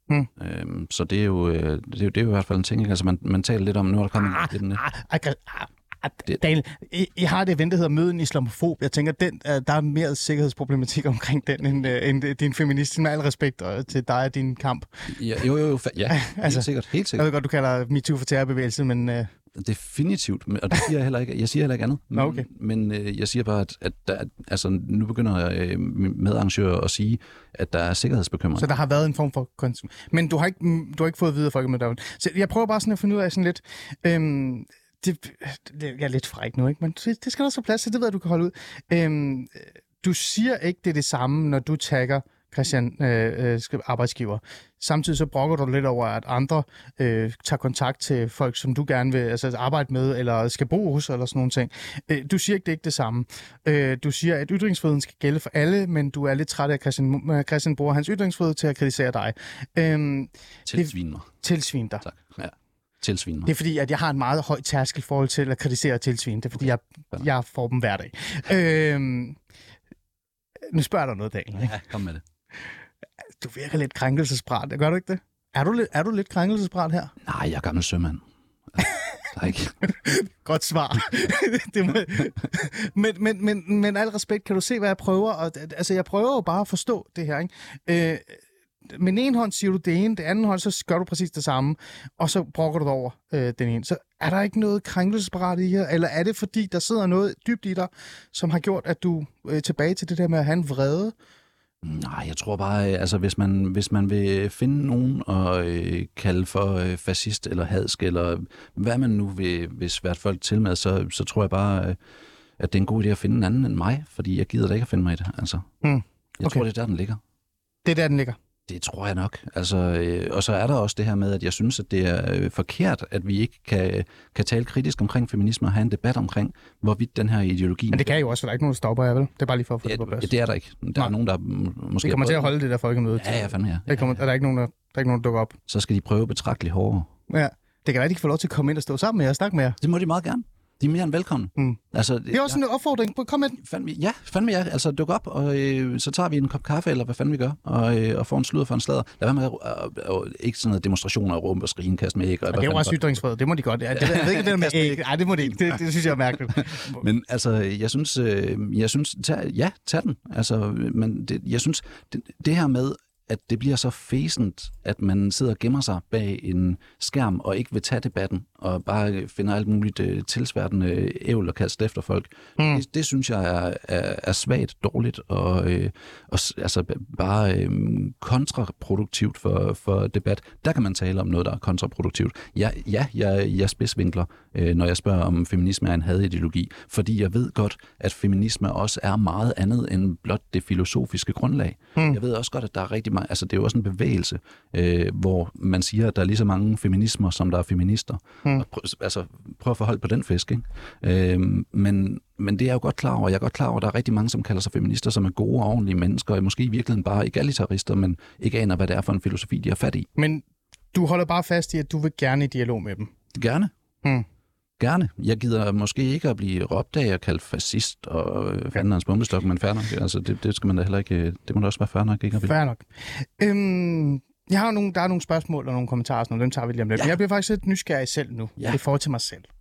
Mm. Øhm, så det er, jo, øh, det, er jo, det er jo i hvert fald en ting. Altså man, man taler lidt om, nu er der kommet ah, lidt... Ah, ah, ah, det... Daniel, I, I har det event, der hedder Møden Islamofob. Jeg tænker, den, uh, der er mere sikkerhedsproblematik omkring den, end, uh, end din feminist. Med al respekt uh, til dig og din kamp. Ja, jo, jo, jo. Ja, helt altså, sikkert. Helt sikkert. Jeg ved godt, du kalder MeToo for terrorbevægelse, men... Uh... Definitivt, og det siger jeg heller ikke. Jeg siger heller ikke andet. Men, okay. men øh, jeg siger bare, at, at der, altså, nu begynder øh, medarrangører at sige, at der er sikkerhedsbekymring. Så der har været en form for konsum. Men du har ikke, du har ikke fået at vide af folk Så jeg prøver bare sådan at finde ud af sådan lidt... Øhm, det, det, jeg er lidt fræk nu, ikke? men det, det skal der så plads til, det ved jeg, du kan holde ud. Øhm, du siger ikke, det er det samme, når du tagger Christian øh, øh, arbejdsgiver. Samtidig så brokker du lidt over, at andre øh, tager kontakt til folk, som du gerne vil altså, arbejde med, eller skal bo hos, eller sådan nogle ting. Øh, du siger ikke, det er ikke det samme. Øh, du siger, at ytringsfriheden skal gælde for alle, men du er lidt træt af, at Christian, Christian bruger hans ytringsfrihed til at kritisere dig. Øh, Tilsvin mig. Tilsvin dig. Tak. Ja tilsvin mig. Det er fordi, at jeg har en meget høj tærskel forhold til at kritisere tilsvin. Det er fordi, okay. jeg, jeg får dem hver dag. øhm, nu spørger jeg dig noget, Daniel. Ikke? Ja, kom med det. Du virker lidt krænkelsesbræt. Gør du ikke det? Er du, er du lidt krænkelsesbræt her? Nej, jeg er gammel sømand. Der er ikke. Godt svar. det må... men, men, men, men al respekt, kan du se, hvad jeg prøver? Og, altså, jeg prøver jo bare at forstå det her. Ikke? Øh, med den ene hånd siger du det ene, det anden hånd, så gør du præcis det samme, og så brokker du dig over øh, den ene. Så er der ikke noget krænkelsesparat i her, eller er det fordi, der sidder noget dybt i dig, som har gjort, at du øh, tilbage til det der med at have en vrede? Nej, jeg tror bare, øh, altså hvis man, hvis man vil finde nogen og øh, kalde for øh, fascist eller hadsk, eller hvad man nu vil, vil svært folk til med, så, så tror jeg bare, øh, at det er en god idé at finde en anden end mig, fordi jeg gider da ikke at finde mig i det. Altså. Mm. Jeg okay. tror, det er der, den ligger. Det er der, den ligger? Det tror jeg nok. Altså, øh, og så er der også det her med, at jeg synes, at det er øh, forkert, at vi ikke kan, kan tale kritisk omkring feminisme og have en debat omkring, hvorvidt den her ideologi... Men det kan jo også, for der er ikke nogen, der stopper jer, vel? Det er bare lige for at få det, det på plads. Ja, det er der ikke. Der Nej. er nogen, der måske... Vi kommer til at holde det der folkemøde. Ja, ja, fandme ja. Det kommer, er der ikke nogen, der, der, er ikke nogen, der dukker op. Så skal de prøve betragteligt hårdere. Ja. Det kan de kan få lov til at komme ind og stå sammen med jer og snakke med jer. Det må de meget gerne. De er mere end velkomne. Mm. Altså, det er også ja. en opfordring. Kom med den. Fandme, ja, fandme ja. Altså, duk op, og øh, så tager vi en kop kaffe, eller hvad fanden vi gør, og, øh, og får en sludder for en slader. Lad være med at, øh, øh, ikke sådan noget demonstrationer og rum og skrige kaste med æg. Og, og det er jo også ytringsfrihed, det må de godt. Ja, det, jeg ved ikke, det med æg. Nej, det må de ikke. Det, det, synes jeg er mærkeligt. men altså, jeg synes, øh, jeg synes tag, ja, tag den. Altså, men det, jeg synes, det, det her med, at det bliver så fæsent, at man sidder og gemmer sig bag en skærm og ikke vil tage debatten, og bare finder alt muligt uh, tilsværtende ævl og kaste efter folk. Mm. Det, det synes jeg er, er, er svagt, dårligt og, uh, og altså bare uh, kontraproduktivt for, for debat. Der kan man tale om noget, der er kontraproduktivt. Ja, ja jeg, jeg spidsvinkler, uh, når jeg spørger om feminisme er en hadideologi, fordi jeg ved godt, at feminisme også er meget andet end blot det filosofiske grundlag. Mm. Jeg ved også godt, at der er rigtig meget, altså det er jo også en bevægelse, uh, hvor man siger, at der er lige så mange feminismer, som der er feminister. Mm. Mm. Prøv, altså, prøv at forholde på den fisk. Ikke? Øhm, men, men det er jeg jo godt klar over. Jeg er godt klar over, at der er rigtig mange, som kalder sig feminister, som er gode og ordentlige mennesker, og måske i virkeligheden bare egalitarister, men ikke aner, hvad det er for en filosofi, de har fat i. Men du holder bare fast i, at du vil gerne i dialog med dem? Gerne. Mm. Gerne. Jeg gider måske ikke at blive råbt af og kaldt fascist og øh, fanden hans bombestok, men fair nok. Altså, det, det, skal man da heller ikke, det må da også være fair nok. Ikke? Fair nok. Øhm, jeg har nogle, der er nogle spørgsmål og nogle kommentarer, og dem tager vi lige om lidt. Ja. Men jeg bliver faktisk lidt nysgerrig selv nu, ja. det forhold til mig selv.